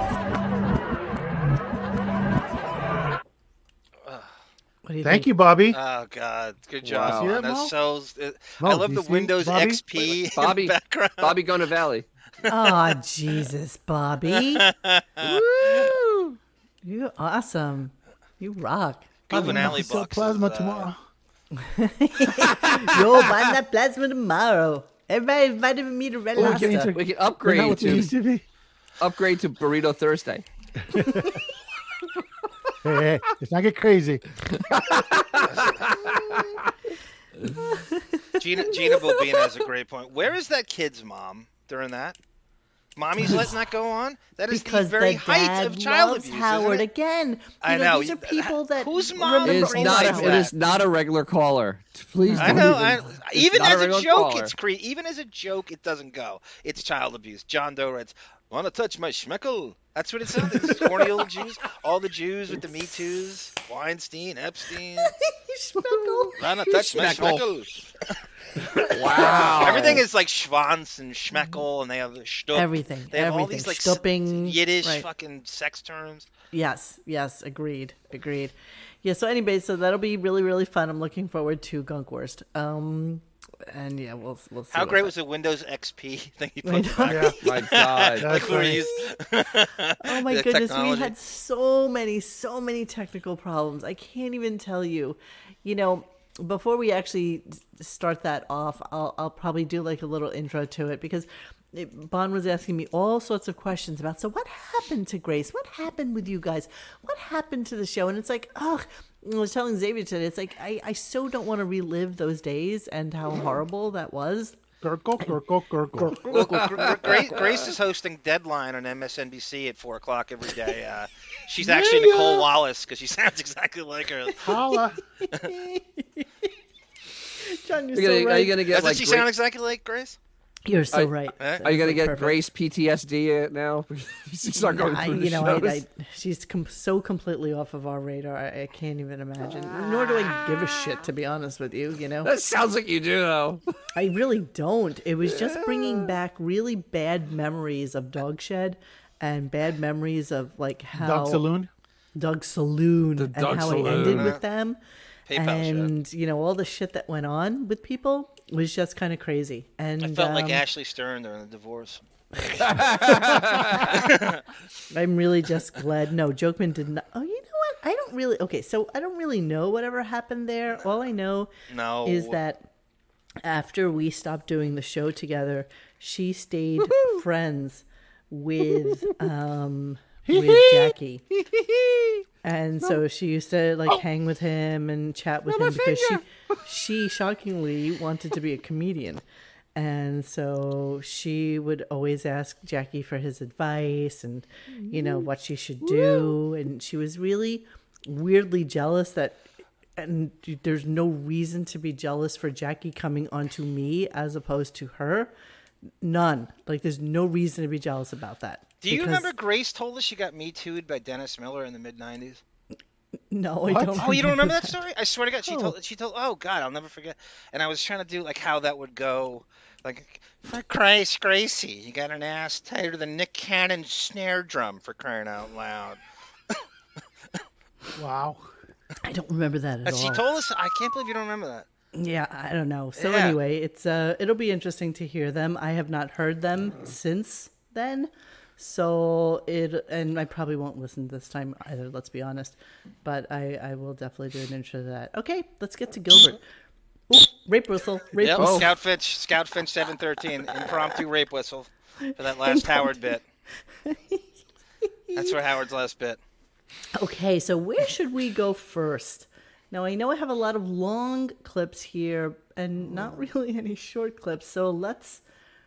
What do you Thank think? you, Bobby. Oh God, good Wow. job. See that, man. That's so. uh, Mo, I do love you the see Windows Bobby? XP Bobby, background. Bobby Gona Valley. oh, Jesus, Bobby. Woo! You awesome. You rock. Bobby, Bobby, I'm gonna you sell uh, plasma tomorrow. Yo, buy that plasma tomorrow. Everybody invited me Oh, to Red Oh, We Lobster. can, we can upgrade to, upgrade to Burrito Thursday. Hey, hey, let's not get crazy. Gina Gina Bobina has a great point. Where is that kid's mom during that? Mommy's letting that go on. That is because the very the height dad of child loves abuse. Howard isn't it? again. You I know. These are That- people that who's mom It is not. A, it is not a regular caller. Please. I don't know. Even, I, it's even not as a, regular joke, caller. it's cre- even as a joke, it doesn't go. It's child abuse. John Doe writes, "Want to touch my schmeckle?" That's what it sounds. It's corny old Jews. All the Jews with the Me Too's. Weinstein, Epstein. Want to touch my schmeckle? Wow. Everything is like Schwanz and Schmeckel, and they have the Stupp. Everything, They have all everything. these like s- Stupping, Yiddish right. fucking sex terms. Yes, yes, agreed, agreed. Yeah, so anyway, so that'll be really, really fun. I'm looking forward to Gunkwurst. Um, and yeah, we'll we'll see. How what great that- was the Windows XP thing he I put know. back? Yeah. My like God. That's we were funny. used. Oh my the goodness, we technology. had so many, so many technical problems. I can't even tell you. You know, before we actually s- start that off, I'll, I'll probably do like a little intro to it because it, Bon was asking me all sorts of questions about. So, what happened to Grace? What happened with you guys? What happened to the show? And it's like, ugh. I was telling Xavier today, it's like I, I so don't want to relive those days and how horrible that was. Gurgle, gurgle, gurgle. Well, Gr- Gr- Grace, Grace is hosting Deadline on MSNBC at four o'clock every day. Uh, she's actually Yeah. Nicole Wallace because she sounds exactly like her. Holla. John, you're You're gonna- so are right. you gonna get Doesn't like she great- sound exactly like Grace? You're so Are- right. Are you gonna get Grace PTSD now? she start going I, through the you know, I, shows. I, she's com- so completely off of our radar. I, I can't even imagine. Nor do I give a shit, to be honest with you. You know, That sounds like you do though. I really don't. It was just bringing back really bad memories of Dog Shed and bad memories of like how Dog Saloon? Dog Saloon, and Dog how Saloon. it ended Yeah. with them, PayPal shit. and you know all the shit that went on with people was just kind of crazy. And I felt like um, Ashley Stern during the divorce. I'm really just glad. No, Jokeman did not. Oh, you know what? I don't really. Okay, so I don't really know whatever happened there. All I know No. is that after we stopped doing the show together, she stayed friends with um with Jackie. And so she used to Oh. like hang with him and chat with No, my him because she she shockingly wanted to be a comedian. And so she would always ask Jackie for his advice and you know what she should do and she was really weirdly jealous that and there's no reason to be jealous for Jackie coming onto me as opposed to her. None. Like there's no reason to be jealous about that. Do you Because- remember Grace told us she got Me Too'd by Dennis Miller in the mid '90s? No, I What? don't. Oh, you don't remember that story? I swear to God, she No. told she told. Oh God, I'll never forget. And I was trying to do like how that would go, like for Christ, Gracie, you got an ass tighter than Nick Cannon's snare drum for crying out loud. Wow. I don't remember that at As he all. told us, I can't believe you don't remember that. Yeah, I don't know. So Yeah. anyway, it's uh it'll be interesting to hear them. I have not heard them since then. So it and I probably won't listen this time either, let's be honest. But I I will definitely do an intro to that. Okay, let's get to Gilbert. Ooh, rape whistle, rape yep, whistle. Scout Finch, Scout Finch, seven thirteen, impromptu rape whistle for that last Howard bit. That's for Howard's last bit. Okay, so where should we go first? Now, I know I have a lot of long clips here and Oh. not really any short clips. So let's